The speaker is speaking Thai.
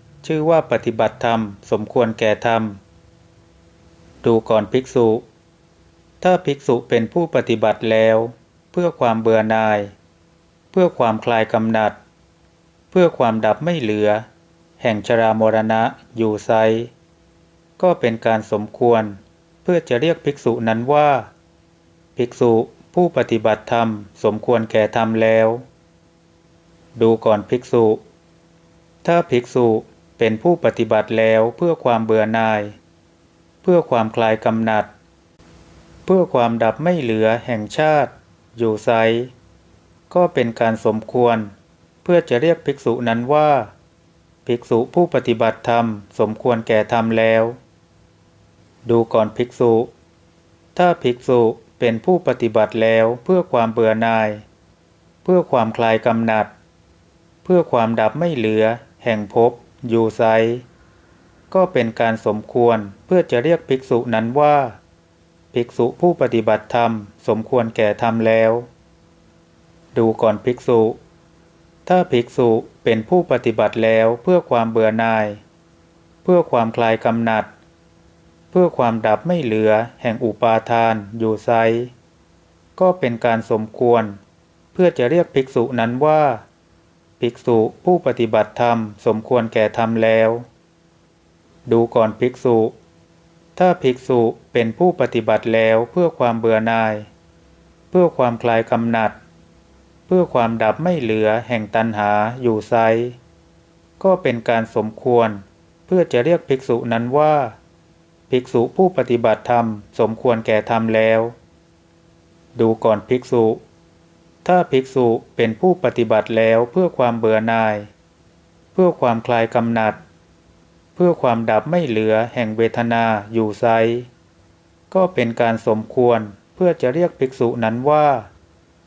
ชื่อว่าปฏิบัติธรรม สมควรแก่ธรรม ดูก่อนภิกษุ ถ้าภิกษุเป็นผู้ปฏิบัติแล้ว เพื่อความเบื่อหน่าย เพื่อความคลายกำหนัด เพื่อความดับไม่เหลือ แห่งชรามรณะอยู่ไซก็เป็นการสมควร เพื่อจะเรียกภิกษุนั้นว่า ภิกษุผู้ปฏิบัติธรรม สมควรแก่ธรรมแล้ว ดูก่อนภิกษุ ถ้าภิกษุเป็นผู้ปฏิบัติแล้วเพื่อความเบื่อหน่าย เพื่อความคลายกำหนัด เพื่อความดับไม่เหลือแห่งชาติ อยู่ไซก็เป็นการสมควร เพื่อจะเรียกภิกษุนั้นว่า ภิกษุผู้ปฏิบัติธรรมสมควรแก่ธรรมแล้ว ดูก่อนภิกษุ ถ้าภิกษุเป็นผู้ปฏิบัติแล้วเพื่อความเบื่อหน่าย เพื่อความคลายกำหนัด พื่อความดับไม่เหลือ แห่งภพอยู่ไซก็เป็นการสมควรเพื่อจะเรียกภิกษุนั้นว่า ภิกษุผู้ปฏิบัติธรรม สมควรแก่ธรรมแล้ว ดูก่อนภิกษุ ถ้าภิกษุเป็นผู้ปฏิบัติแล้วเพื่อความเบื่อหน่าย เพื่อความคลายกำหนัด เพื่อความดับไม่เหลือ แห่งอุปาทานอยู่ไซก็เป็นการสมควร เพื่อจะเรียกภิกษุนั้นว่า ภิกษุผู้ปฏิบัติธรรมสมควรแก่ธรรมแล้ว ดูก่อนภิกษุ ถ้าภิกษุเป็นผู้ปฏิบัติแล้วเพื่อความเบื่อหน่าย เพื่อความคลายกำหนัด เพื่อความดับไม่เหลือแห่งตัณหาอยู่ไซก็เป็นการสมควรเพื่อจะเรียกภิกษุนั้นว่า ภิกษุผู้ปฏิบัติธรรมสมควรแก่ธรรมแล้ว ดูก่อนภิกษุ ถ้าภิกษุเป็นผู้ปฏิบัติแล้วเพื่อความเบื่อหน่าย เพื่อความคลายกำหนัด เพื่อความดับไม่เหลือแห่งเวทนาอยู่ไซก็เป็นการสมควรเพื่อจะเรียกภิกษุนั้นว่า